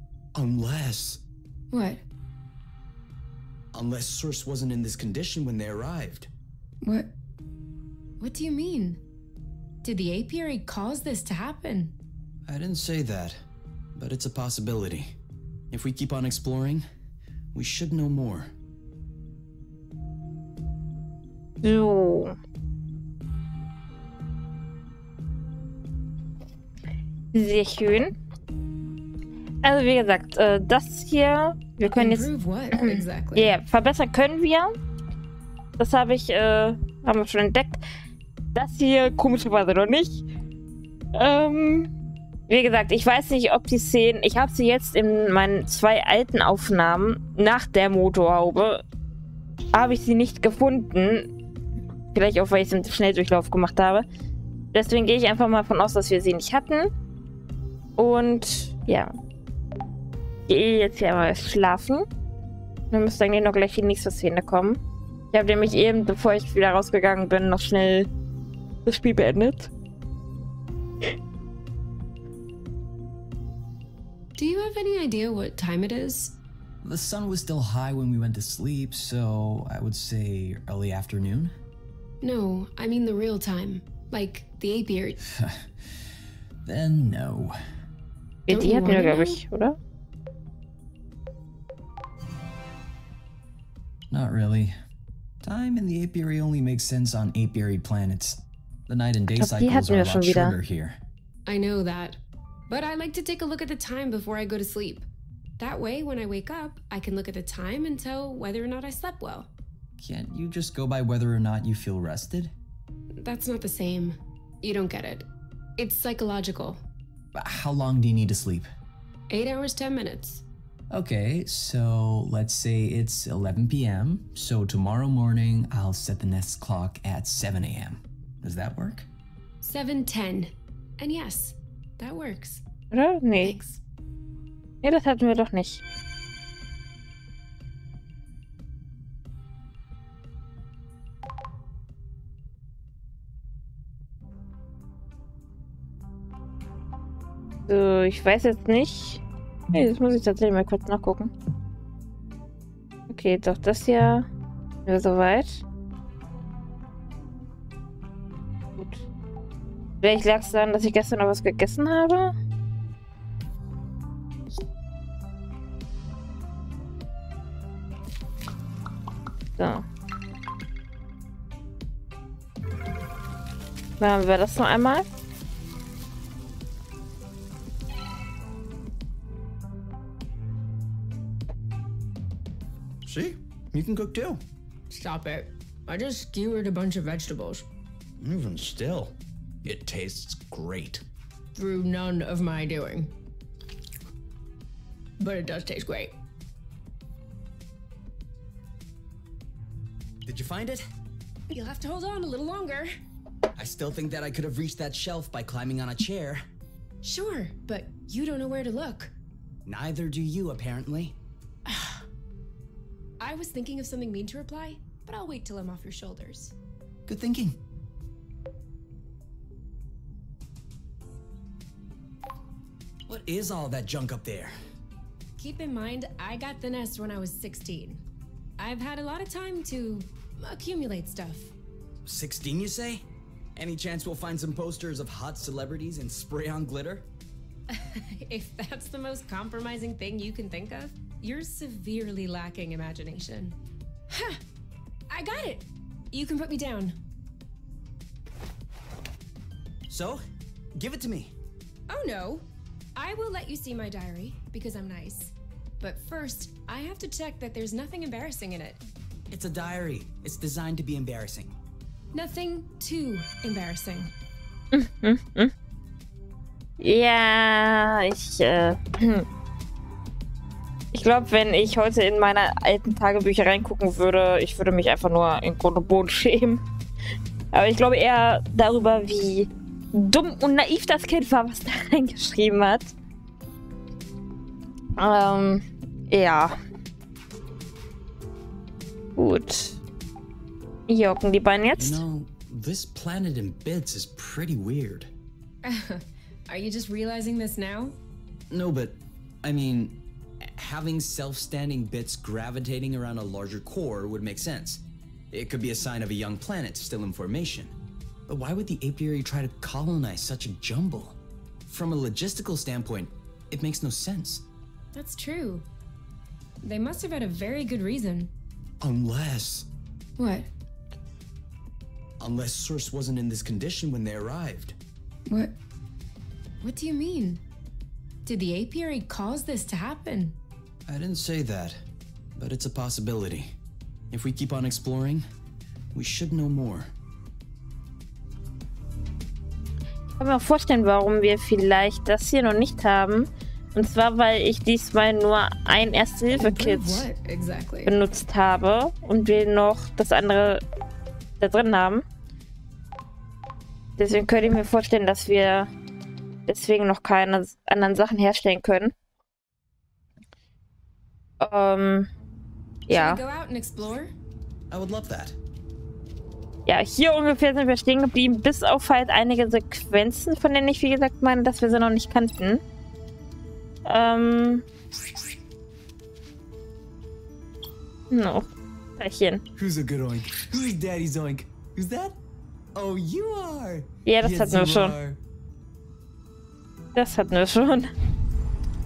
Unless. What? Unless Source wasn't in this condition when they arrived. What? What do you mean? Did the apiary cause this to happen? I didn't say that, but it's a possibility. If we keep on exploring, we should know more. So. Sehr schön. Also wie gesagt, äh, das hier, wir können jetzt... What exactly? Yeah, verbessern können wir. Das habe ich, äh, haben wir schon entdeckt. Das hier komischerweise noch nicht. Ähm, wie gesagt, ich weiß nicht, ob die Szenen... Ich habe sie jetzt in meinen zwei alten Aufnahmen nach der Motorhaube habe ich sie nicht gefunden. Vielleicht auch, weil ich es im Schnelldurchlauf gemacht habe. Deswegen gehe ich einfach mal von aus, dass wir sie nicht hatten. Und ja. Gehe jetzt hier mal schlafen. Dann müsste eigentlich noch gleich die nächste Szene kommen. Ich habe nämlich eben, bevor ich wieder rausgegangen bin, noch schnell das Spiel beendet. Do you have any idea what time it is? The sun was still high when we went to sleep, so I would say early afternoon. No, I mean the real time. Like the apiary. Then no. Die Don't you hatten wir, glaube ich, oder? Not really. Time in the apiary only makes sense on apiary planets. The night and day glaub, cycles are a lot shorter here. I know that. But I like to take a look at the time before I go to sleep. That way, when I wake up, I can look at the time and tell whether or not I slept well. Can't you just go by whether or not you feel rested? That's not the same. You don't get it. It's psychological. How long do you need to sleep? Eight hours, ten minutes. Okay, so let's say it's 11 p.m. So tomorrow morning, I'll set the Nest clock at 7 a.m. Does that work? Seven, ten. And yes, that works. Oder? Nee. Thanks. Nee, das hatten wir doch nicht. So, ich weiß jetzt nicht. Nee, das muss ich tatsächlich mal kurz nachgucken. Okay, doch das hier. Ja, soweit. Vielleicht lag es daran, dass ich gestern noch was gegessen habe. So. Machen wir das noch einmal. See, you can cook too. Stop it. I just skewered a bunch of vegetables Even still, it tastes great. through none of my doing. But it does taste great. Did you find it? You'll have to hold on a little longer. I still think that I could have reached that shelf by climbing on a chair. Sure, but you don't know where to look. Neither do you, apparently. I was thinking of something mean to reply, but I'll wait till I'm off your shoulders. Good thinking. What is all that junk up there? Keep in mind, I got the nest when I was 16. I've had a lot of time to accumulate stuff. 16, you say? Any chance we'll find some posters of hot celebrities and spray on glitter? if that's the most compromising thing you can think of, you're severely lacking imagination. Ha! I got it! You can put me down. So, give it to me. Oh no! I will let you see my diary because I'm nice. But first, I have to check that there's nothing embarrassing in it. It's a diary. It's designed to be embarrassing. Nothing too embarrassing. Ja, ich, äh, ich glaube, wenn ich heute in meine alten Tagebücher reingucken würde, ich würde mich einfach nur in Grund und Boden schämen. Aber ich glaube eher darüber, wie dumm und naiv das Kind war, was da reingeschrieben hat. Ähm, ja. Gut. Hier hocken die beiden jetzt. You know, this planet in bits is pretty weird. Are you just realizing this now? No, but I mean, having self standing bits gravitating around a larger core would make sense. It could be a sign of a young planet still in formation. But why would the apiary try to colonize such a jumble? From a logistical standpoint, it makes no sense. That's true. They must have had a very good reason. Unless. What? Unless Source wasn't in this condition when they arrived. What? What do you mean? Did the apiary cause this to happen? I didn't say that, but it's a possibility. If we keep on exploring, we should know more. Ich kann mir auch vorstellen, warum wir vielleicht das hier noch nicht haben. Und zwar, weil ich diesmal nur ein Erste-Hilfe-Kit exactly? benutzt habe und wir noch das andere da drin haben. Deswegen könnte ich mir vorstellen, dass wir deswegen noch keine anderen Sachen herstellen können. Ähm, ja. I would love that. Ja, hier ungefähr sind wir stehen geblieben, bis auf halt einige Sequenzen, von denen ich, wie gesagt, meine, dass wir sie noch nicht kannten. Ähm. No. Teilchen. Who's a good oink? Who's daddy's oink? Who's that? Oh, you are. Ja, das hatten wir schon. are. Das hatten wir schon.